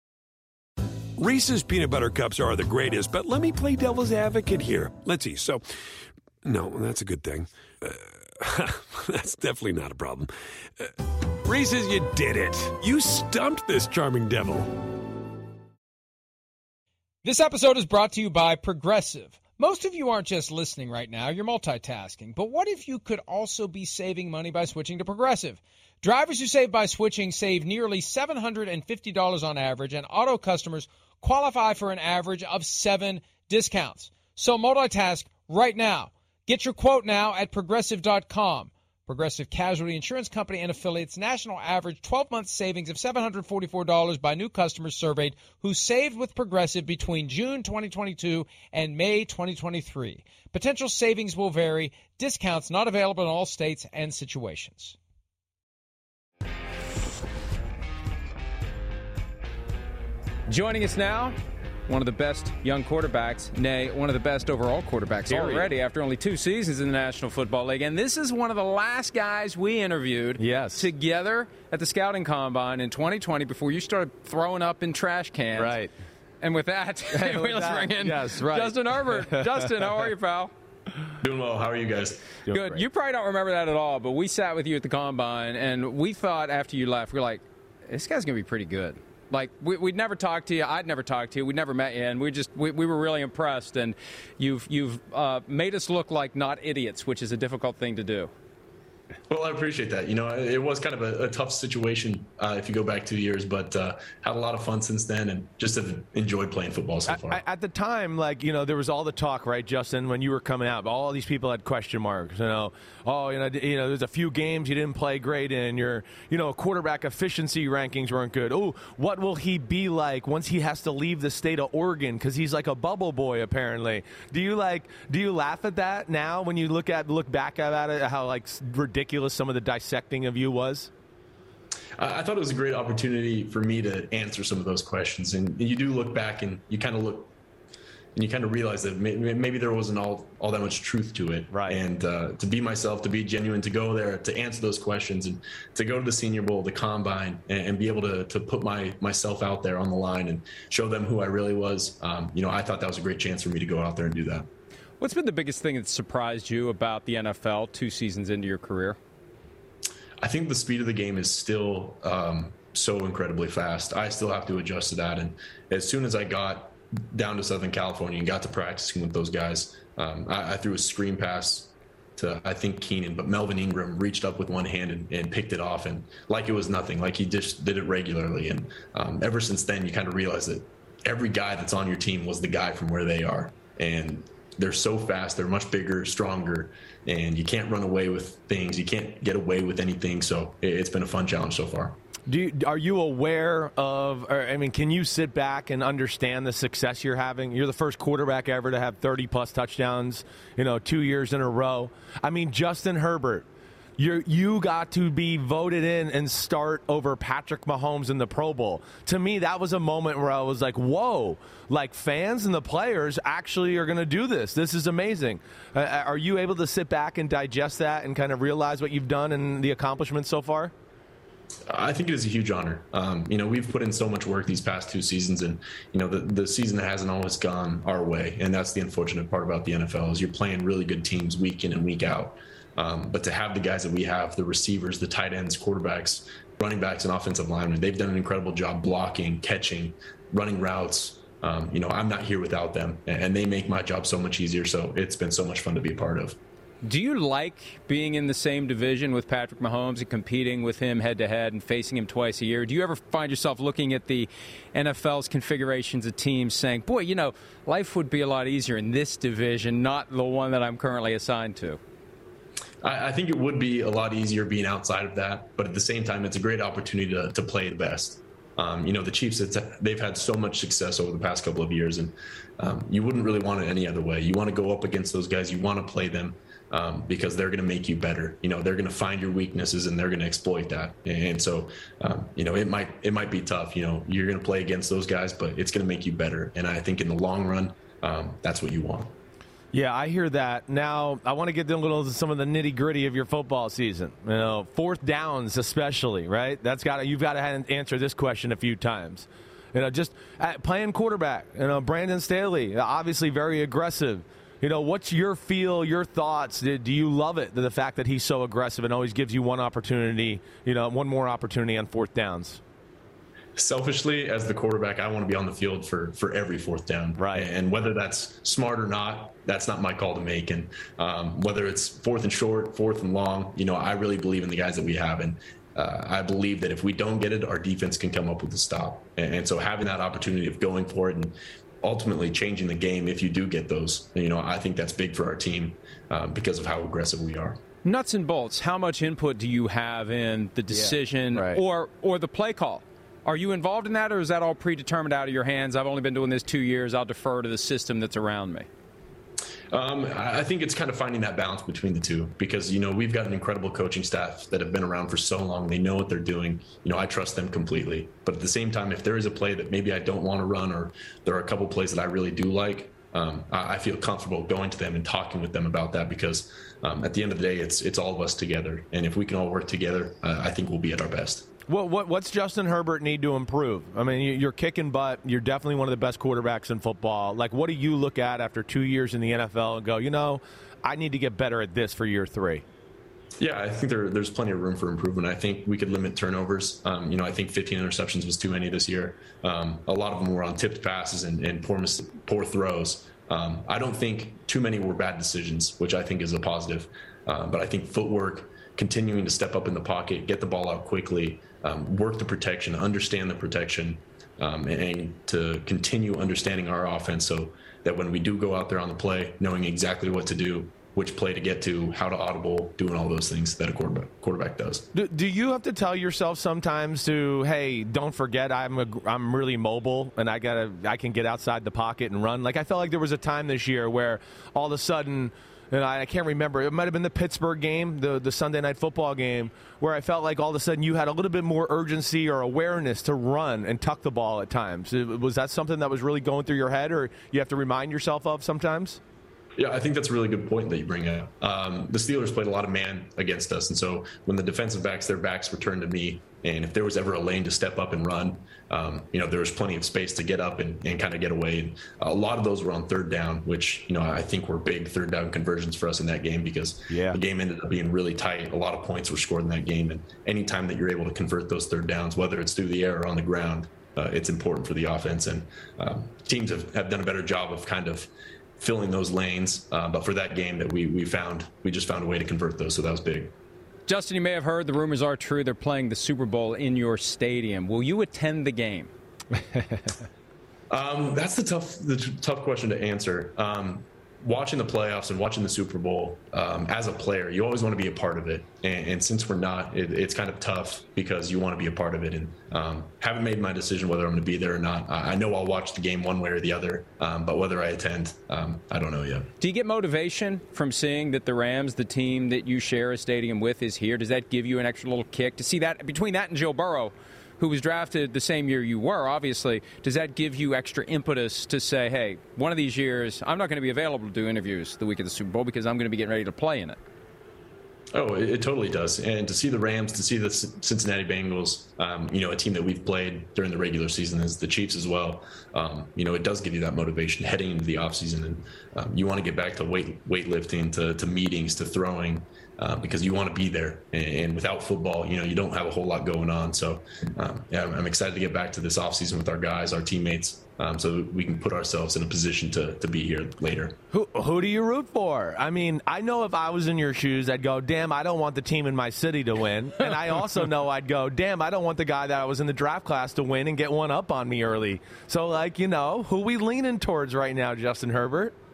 Reese's peanut butter cups are the greatest, but let me play devil's advocate here. Let's see. So, no, that's a good thing. Uh, that's definitely not a problem. Uh, Reese's, you did it. You stumped this charming devil. This episode is brought to you by Progressive. Most of you aren't just listening right now, you're multitasking. But what if you could also be saving money by switching to Progressive? Drivers who save by switching save nearly $750 on average, and auto customers qualify for an average of seven discounts. So multitask right now. Get your quote now at progressive.com. Progressive Casualty Insurance Company and affiliates national average 12 month savings of $744 by new customers surveyed who saved with Progressive between June 2022 and May 2023. Potential savings will vary, discounts not available in all states and situations. Joining us now, one of the best young quarterbacks, nay, one of the best overall quarterbacks Period. already after only two seasons in the National Football League. And this is one of the last guys we interviewed Yes. together at the scouting combine in 2020 before you started throwing up in trash cans. Right. And with that, And with let's that, bring in yes, right. Justin Herbert. Justin, how are you, pal? Doing well. How are you guys? Good. You probably don't remember that at all, but we sat with you at the combine, and we thought after you left, we are like, this guy's gonna be pretty good. Like we, we'd never talked to you, I'd never talked to you, we'd never met you, and we just we, we were really impressed. And you've you've uh, made us look like not idiots, which is a difficult thing to do. Well, I appreciate that. You know, it was kind of a, a tough situation uh, if you go back two years, but uh, had a lot of fun since then, and just have enjoyed playing football so far. I, at the time, like you know, there was all the talk, right, Justin, when you were coming out. All these people had question marks. You know, oh, you know, d- you know, there's a few games you didn't play great in. Your, you know, quarterback efficiency rankings weren't good. Oh, what will he be like once he has to leave the state of Oregon because he's like a bubble boy apparently? Do you like? Do you laugh at that now when you look at look back at it? How like s- ridiculous some of the dissecting of you was? I I thought it was a great opportunity for me to answer some of those questions. And you do look back and you kind of look and you kind of realize that may- may- maybe there wasn't all, all that much truth to it. Right. And uh, to be myself, to be genuine, to go there, to answer those questions, and to go to the Senior Bowl, the combine, and, and be able to, to put my myself out there on the line and show them who I really was. Um, you know, I thought that was a great chance for me to go out there and do that. What's been the biggest thing that surprised you about the NFL two seasons into your career? I think the speed of the game is still um, so incredibly fast. I still have to adjust to that. And as soon as I got down to Southern California and got to practicing with those guys, um, I, I threw a screen pass to I think Keenan, but Melvin Ingram reached up with one hand and, and picked it off, and like it was nothing, like he just did it regularly. And um, ever since then, you kind of realize that every guy that's on your team was the guy from where they are, and they're so fast, they're much bigger, stronger, and you can't run away with things. You can't get away with anything. So it, it's been a fun challenge so far. Do you, are you aware of? Or, I mean, can you sit back and understand the success you're having? You're the first quarterback ever to have 30 plus touchdowns, you know, two years in a row. I mean, Justin Herbert, you you got to be voted in and start over Patrick Mahomes in the Pro Bowl. To me, that was a moment where I was like, "Whoa!" Like fans and the players actually are going to do this. This is amazing. Uh, are you able to sit back and digest that and kind of realize what you've done and the accomplishments so far? I think it is a huge honor. Um, you know, we've put in so much work these past two seasons, and you know, the, the season hasn't always gone our way, and that's the unfortunate part about the NFL is you're playing really good teams week in and week out. Um, but to have the guys that we have, the receivers, the tight ends, quarterbacks, running backs, and offensive linemen, they've done an incredible job blocking, catching, running routes. Um, you know, I'm not here without them, and and they make my job so much easier. So it's been so much fun to be a part of. Do you like being in the same division with Patrick Mahomes and competing with him head to head and facing him twice a year? Do you ever find yourself looking at the NFL's configurations of teams saying, boy, you know, life would be a lot easier in this division, not the one that I'm currently assigned to? I, I think it would be a lot easier being outside of that, but at the same time, it's a great opportunity to, to play the best. Um, you know, the Chiefs, it's, they've had so much success over the past couple of years, and um, you wouldn't really want it any other way. You want to go up against those guys, you want to play them. Um, because they're going to make you better. You know, they're going to find your weaknesses and they're going to exploit that. And so, um, you know, it might it might be tough. You know, you're going to play against those guys, but it's going to make you better. And I think in the long run, um, that's what you want. Yeah, I hear that. Now I want to get a little into some of the nitty gritty of your football season. You know, fourth downs especially, right? That's got to, you've got to answer this question a few times. You know, just at, playing quarterback. You know, Brandon Staley, obviously very aggressive. You know, what's your feel, your thoughts? Do you love it, the fact that he's so aggressive and always gives you one opportunity, you know, one more opportunity on fourth downs? Selfishly, as the quarterback, I want to be on the field for for every fourth down. Right. And whether that's smart or not, that's not my call to make. And um, whether it's fourth and short, fourth and long, you know, I really believe in the guys that we have. And uh, I believe that if we don't get it, our defense can come up with a stop. And, and so having that opportunity of going for it and ultimately changing the game if you do get those. You know, I think that's big for our team um, because of how aggressive we are. Nuts and bolts. How much input do you have in the decision Yeah, right. or or the play call? Are you involved in that, or is that all predetermined out of your hands? I've only been doing this two years. I'll defer to the system that's around me. Um, I I think it's kind of finding that balance between the two because you know we've got an incredible coaching staff that have been around for so long. They know what they're doing. You know, I trust them completely. But at the same time, if there is a play that maybe I don't want to run, or there are a couple plays that I really do like, um, I, I feel comfortable going to them and talking with them about that because um, at the end of the day, it's it's all of us together. And if we can all work together, uh, I think we'll be at our best. What, what what's Justin Herbert need to improve? I mean, you- you're kicking butt. You're definitely one of the best quarterbacks in football. Like, what do you look at after two years in the NFL and go, you know, I need to get better at this for year three? Yeah, I think there, there's plenty of room for improvement. I think we could limit turnovers. Um, you know, I think 15 interceptions was too many this year. Um, a lot of them were on tipped passes and, and poor, mis- poor throws. Um, I don't think too many were bad decisions, which I think is a positive. Uh, but I think footwork, continuing to step up in the pocket, get the ball out quickly, um, work the protection, understand the protection, um, and, and to continue understanding our offense so that when we do go out there on the play, knowing exactly what to do, which play to get to, how to audible, doing all those things that a quarterback, quarterback does. Do, do you have to tell yourself sometimes to, hey, don't forget I'm a, I'm really mobile and I gotta I can get outside the pocket and run. Like I felt like there was a time this year where all of a sudden. And I I can't remember. It might have been the Pittsburgh game, the, the Sunday night football game, where I felt like all of a sudden you had a little bit more urgency or awareness to run and tuck the ball at times. Uh, Was that something that was really going through your head, or you have to remind yourself of sometimes? Yeah, I think that's a really good point that you bring up. Um, the Steelers played a lot of man against us, and so when the defensive backs, their backs were turned to me, and if there was ever a lane to step up and run, um, you know, there was plenty of space to get up and, and kind of get away. And a lot of those were on third down, which you know I think were big third down conversions for us in that game because Yeah. the game ended up being really tight. A lot of points were scored in that game, and anytime that you're able to convert those third downs, whether it's through the air or on the ground. Uh, it's important for the offense, and um, teams have, have done a better job of kind of filling those lanes. Uh, but for that game that we we found, we just found a way to convert those, so that was big. Justin, you may have heard the rumors are true. They're playing the Super Bowl in your stadium. Will you attend the game? Um, that's the tough the t- tough question to answer. Um, watching the playoffs and watching the Super Bowl um, as a player, you always want to be a part of it. And, and since we're not, it, it's kind of tough because you want to be a part of it. And um, haven't made my decision whether I'm going to be there or not. I, I know I'll watch the game one way or the other, um, but whether I attend, um, I don't know yet. Do you get motivation from seeing that the Rams, the team that you share a stadium with, is here? Does that give you an extra little kick to see that between that and Joe Burrow, who was drafted the same year you were? Obviously, does that give you extra impetus to say, "Hey, one of these years, I'm not going to be available to do interviews the week of the Super Bowl because I'm going to be getting ready to play in it." Oh, it, it totally does. And to see the Rams, to see the C- Cincinnati Bengals, um, you know, a team that we've played during the regular season is the Chiefs as well. Um, you know, it does give you that motivation heading into the offseason. And um, you want to get back to weight weightlifting, to, to meetings, to throwing, uh, because you want to be there. And, and without football, you know, you don't have a whole lot going on. So um, yeah, I'm, I'm excited to get back to this offseason with our guys, our teammates, um, so we can put ourselves in a position to, to be here later. Who who do you root for? I mean, I know if I was in your shoes, I'd go, "Damn, I don't want the team in my city to win." And I also know I'd go, "Damn, I don't want the guy that I was in the draft class to win and get one up on me early." So like, you know, who we leaning towards right now, Justin Herbert?